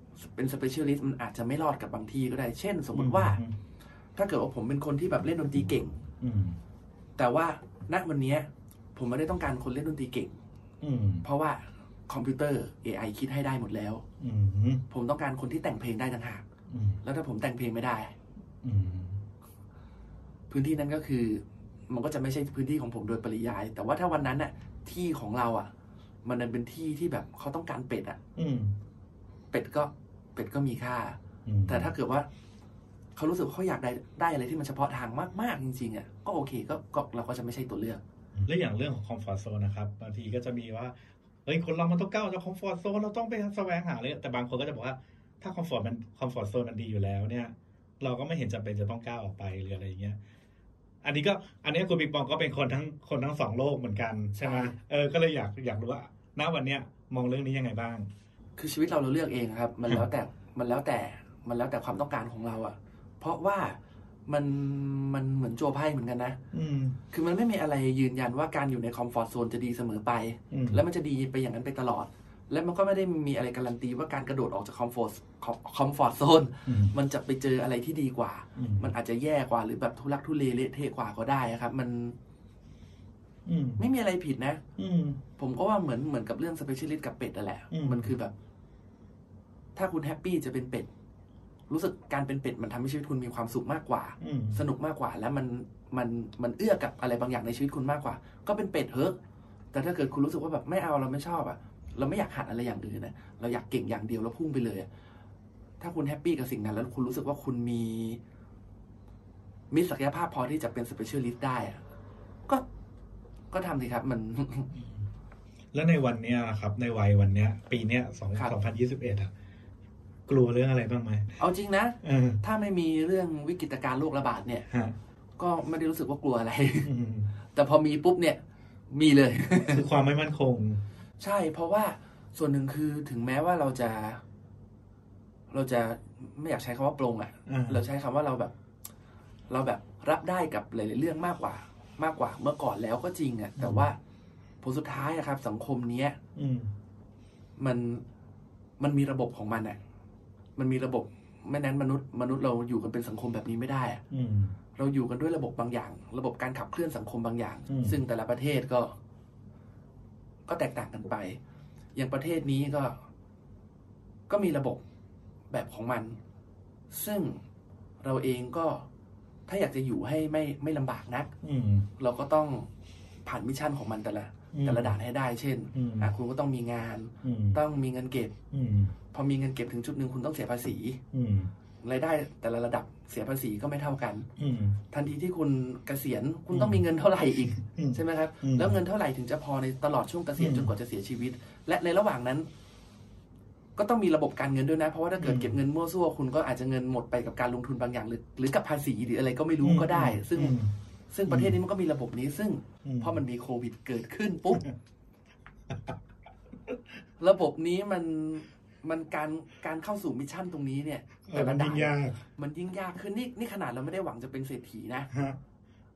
เป็นสเปเชียลิสต์มันอาจจะไม่รอดกับบางที่ก็ได้ เช่น สมมติว่า ถ้าเกิดว่าผมเป็นคนที่แบบเล่นดนตรีเก่ง อืม แต่ว่าณวันเนี้ย ผมไม่ได้ต้องการคนเล่นดนตรีเก่ง อืม เพราะว่าคอมพิวเตอร์ AI คิดให้ได้หมดแล้ว อืมอืม ผมต้องการคนที่แต่งเพลงได้ต่างหาก อืม แล้วถ้าผมแต่งเพลงไม่ได้ อืม พื้นที่นั้นก็คือ มันก็จะไม่ใช่พื้นที่ของผมโดยปริยาย แต่ว่าถ้าวันนั้นน่ะ ที่ของเราอ่ะ มันดันเป็นที่ที่แบบเขาต้องการเป็ดอ่ะ อืม เป็ดก็เป็ดก็มีค่า อืม แต่ถ้าเกิดว่าเขารู้สึกเขาอยากได้ได้อะไรที่มันเฉพาะทางมากๆจริงๆอ่ะก็โอเคก็ก็เราก็จะไม่ใช่ตัวเลือก และอย่างเรื่องของคอมฟอร์ z โซนนะครับบางทีก็จะมีว่า เฮ้ยคนเรามันต้องก้าวจากคอมฟอร์ตโซนเราต้องไปแสวงหาเลยแต่บางคนก็จะบอกว่าถ้าคอมฟอร์ตมันคอมฟอร์ตโซนมันดีอยู่แล้วเนี่ย เราก็ไม่เห็นจำเป็นจะต้องก้าวออกไปหรืออะไรอย่างเงี้ย อันนี้ก็อันนี้คุณปิงปองก็เป็นคนทั้งคนทั้งสองโลกเหมือนกันใช่ไหม ใช่ เออก็เลยอยากอยากรู้ว่าณวันเนี้ยมองเรื่องนี้ยังไงบ้าง คือชีวิตเราเราเลือกเองครับ มัน ครับ แล้วแต่มันแล้วแต่มันแล้วแต่ความต้องการของเราอะเพราะว่ามันมันเหมือนโจไพ่เหมือนกันนะ อืม คือมันไม่มีอะไรยืนยันว่าการอยู่ในคอมฟอร์ทโซนจะดีเสมอไป อืม แล้วมันจะดีไปอย่างนั้นไปตลอด และมันก็ไม่ได้มีอะไรการันตีว่าการกระโดดออกจากคอมฟอร์ทคอมฟอร์ทโซน อืม มันจะไปเจออะไรที่ดีกว่า อื มันอาจจะแย่กว่าหรือแบบทุลักทุเลเละเทะกว่าก็ได้ครับ มัน อืม ไม่มีอะไรผิดนะ อืม ผมก็ว่าเหมือนเหมือนกับเรื่องสเปเชียลิสต์กับเป็ดนั่นแหละ อืม มันคือแบบ ถ้าคุณแฮปปี้จะเป็นเป็ด รู้สึกการเป็นเป็ดมันทำให้ชีวิตคุณมีความสุขมากกว่า อืม สนุกมากกว่า และมันมันมันเอื้อกับอะไรบางอย่างในชีวิตคุณมากกว่า ก็เป็นเป็ดเฮ้อะแต่ถ้าเกิดคุณรู้สึกว่าแบบไม่เอาเราไม่ชอบอะเราไม่อยากหัดอะไรอย่างอื่นนะเราอยากเก่งอย่างเดียวแล้วพุ่งไปเลยอะถ้าคุณแฮปปี้กับสิ่งนั้นแล้วคุณรู้สึกว่าคุณมีมีศักยภาพพอที่จะเป็นสเปเชียลิสต์ได้อะก็ก็ทำสิครับมัน แล้วในวันเนี้ยนะครับ ในวัยวันเนี้ย ปีเนี้ยสอง ครับ สองพันยี่สิบเอ็ดอะกลัวเรื่องอะไรบ้างไหม เอาจริงนะ เออ ถ้าไม่มีเรื่องวิกฤตการณ์โรคระบาดเนี่ย ฮะ ก็ไม่ได้รู้สึกว่ากลัวอะไร อืม แต่พอมีปุ๊บเนี่ย มีเลย คือความไม่มั่นคง ใช่เพราะว่าส่วนหนึ่งคือถึงแม้ว่าเราจะ เราจะไม่อยากใช้คำว่าปรงอะ อ่า เราใช้คำว่าเราแบบ เราแบบรับได้กับหลายๆเรื่องมากกว่า มากกว่าเมื่อก่อนแล้วก็จริงอะแต่ว่าผลสุดท้ายอะครับ สังคมเนี้ย อืม มันมันมีระบบของมันอะมันมีระบบไม่นั้นมนุษย์ มนุษย์เราอยู่กันเป็นสังคมแบบนี้ไม่ได้อะ อืม เราอยู่กันด้วยระบบบางอย่าง ระบบการขับเคลื่อนสังคมบางอย่าง อืม ซึ่งแต่ละประเทศก็ ก็แตกต่างกันไป อย่างประเทศนี้ก็ ก็มีระบบแบบของมัน ซึ่งเราเองก็ถ้าอยากจะอยู่ให้ไม่ไม่ลำบากนัก อืม เราก็ต้องผ่านมิชชั่นของมันแต่ละ อืม แต่ละด่านให้ได้ เช่น อืม อ่ะคุณก็ต้องมีงาน อืม ต้องมีเงินเก็บ อืม พอมีเงินเก็บถึงจุดหนึ่งคุณต้องเสียภาษี อืม รายได้ แต่ละระดับเสียภาษีก็ไม่เท่ากัน อืม ทันทีที่คุณเกษียณคุณ อืม ต้องมีเงินเท่าไหร่อีก อืม ใช่ไหมครับ อืม แล้วเงินเท่าไหร่ถึงจะพอในตลอดช่วงเกษียณ อืม จนกว่าจะเสียชีวิต และในระหว่างนั้น ก็ต้องมีระบบการเงินด้วยนะ เพราะว่าถ้าเกิด อืม เก็บเงินมั่วซั่วคุณก็อาจจะเงินหมดไปกับการลงทุนบางอย่างหรือหรือกับภาษีหรืออะไรก็ไม่รู้ อืม ก็ได้ ซึ่ง อืม ซึ่งประเทศนี้มันก็มีระบบนี้ ซึ่ง อื พอมันมีโควิดเกิดขึ้น ปุ๊บ ระบบนี้มันมันการการเข้าสู่มิชชั่นตรงนี้เนี่ย เออมัน ด่ ยิ่งยาก มันยิ่งยากขึ้นนี่นี่ขนาดเราไม่ได้หวังจะเป็นเศรษฐีนะ ฮะ